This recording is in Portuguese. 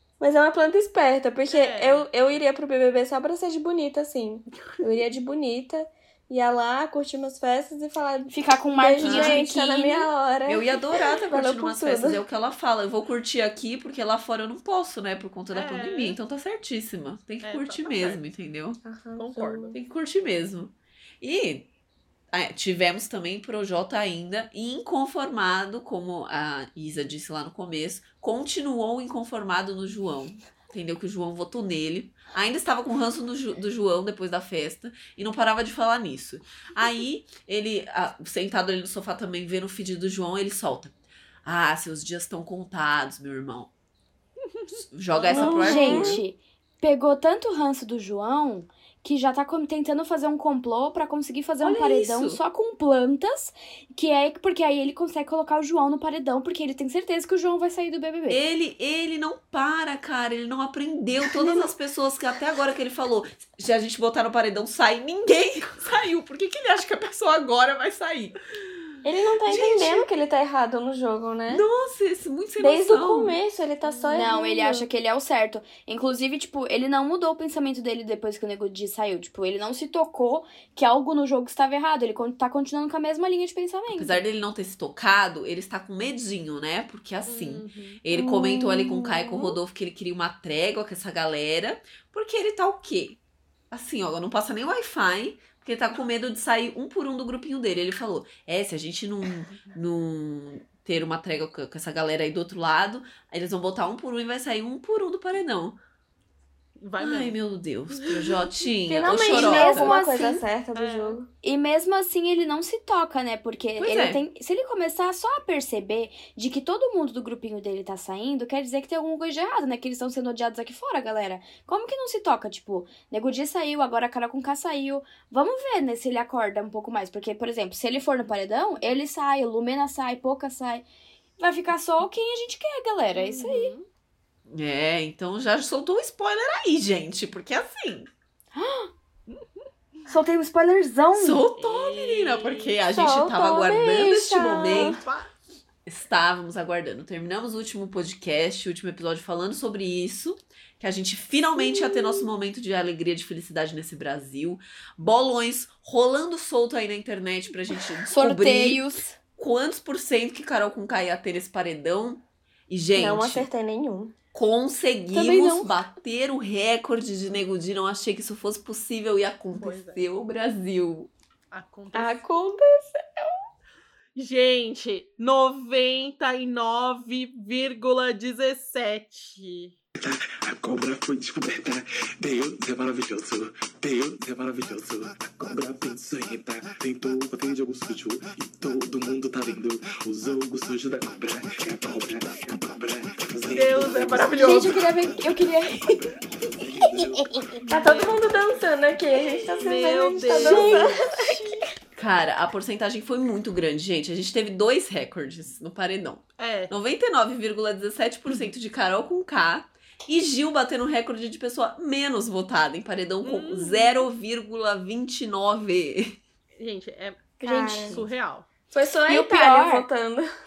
Mas é uma planta esperta, porque É. eu, eu iria pro BBB só pra ser de bonita, assim. Eu iria de bonita, ia lá, curtir umas festas e falar... Ficar com marquinha de gente, tá na biquíni. minha hora. Eu ia adorar estar Valeu curtindo umas festas, tudo. é o que ela fala. Eu vou curtir aqui porque lá fora eu não posso, né? Por conta da É. pandemia. Então tá certíssima. Tem que É, curtir tá mesmo, entendeu? Arrasou. Concordo. Tem que curtir mesmo. E é, tivemos também Projota ainda inconformado, como a Isa disse lá no começo, continuou inconformado no João. Entendeu? Que o João votou nele. Ainda estava com ranço do, do João depois da festa e não parava de falar nisso. Aí, ele, sentado ali no sofá também, vendo o feed do João, ele solta. Ah, seus dias estão contados, meu irmão. Joga essa pro Arthur. Gente, pegou tanto ranço do João que já tá tentando fazer um complô pra conseguir fazer um Olha paredão isso. só com plantas, que é porque aí ele consegue colocar o João no paredão, porque ele tem certeza que o João vai sair do BBB. Ele, ele não para, cara. Ele não aprendeu. Todas as pessoas que até agora que ele falou, se a gente botar no paredão, sai. Ninguém saiu. Por que, que ele acha que a pessoa agora vai sair? Ele não tá Gente. entendendo que ele tá errado no jogo, né? Nossa, isso é muito sem Desde o noção. começo, ele tá só Não, errando. ele acha que ele é o certo. Inclusive, tipo, ele não mudou o pensamento dele depois que o Nego Di saiu. Tipo, ele não se tocou que algo no jogo estava errado. Ele tá continuando com a mesma linha de pensamento. Apesar dele não ter se tocado, ele está com medinho, né? Porque assim, Uhum. ele comentou ali com o Caio e com o Uhum. Rodolfo que ele queria uma trégua com essa galera. Porque ele tá o quê? Assim, ó, não passa nem Wi-Fi. Porque tá com medo de sair um por um do grupinho dele. Ele falou: É, se a gente não, não ter uma trégua com essa galera aí do outro lado, eles vão botar um por um e vai sair um por um do paredão. Vai Ai, mesmo. meu Deus, Projotinha. Finalmente, Ô, né? Chorota. Alguma assim. coisa certa do É. jogo. E mesmo assim ele não se toca, né? Porque Pois ele é. tem. Se ele começar só a perceber de que todo mundo do grupinho dele tá saindo, quer dizer que tem alguma coisa de errado, né? Que eles estão sendo odiados aqui fora, galera. Como que não se toca? Tipo, Nego Di saiu, agora a Cara com K saiu. Vamos ver, né, se ele acorda um pouco mais. Porque, por exemplo, se ele for no paredão, ele sai, Lumena sai, Pouca sai. Vai ficar só quem a gente quer, galera. É isso aí. É, então já soltou um spoiler aí, gente. Porque assim, Soltei um spoilerzão. soltou, menina. Porque a gente Soltou, tava aguardando este bicha. momento. Opa. Estávamos aguardando. Terminamos o último podcast, o último episódio falando sobre isso. Que a gente finalmente ia ter nosso momento de alegria, de felicidade nesse Brasil. Bolões rolando solto aí na internet pra gente descobrir Sorteios. quantos por cento que Carol com K ia ter nesse paredão. E, gente, Não acertei nenhum. Conseguimos bater o recorde de Nego Di. Não achei que isso fosse possível e aconteceu o Brasil. Aconteceu. A conta Gente, 99,17. A cobra foi descoberta. Deus é maravilhoso. Deus é maravilhoso. A cobra peçonhenta tentou bater jogo sujo. E todo mundo tá vendo o jogo sujo da cobra. É a cobra, é a cobra. fazendo Deus é Gente, maravilhoso. eu queria ver. Eu queria. Tá todo mundo dançando aqui. A gente tá sendo Meu a gente tá Deus. dançando. Cara, a porcentagem foi muito grande, gente. A gente teve dois recordes no paredão. É. 99,17% de Carol com K e Gil batendo o recorde de pessoa menos votada em paredão com Hum. 0,29. Gente, é Gente, surreal. Foi só a E o Itália pior- votando.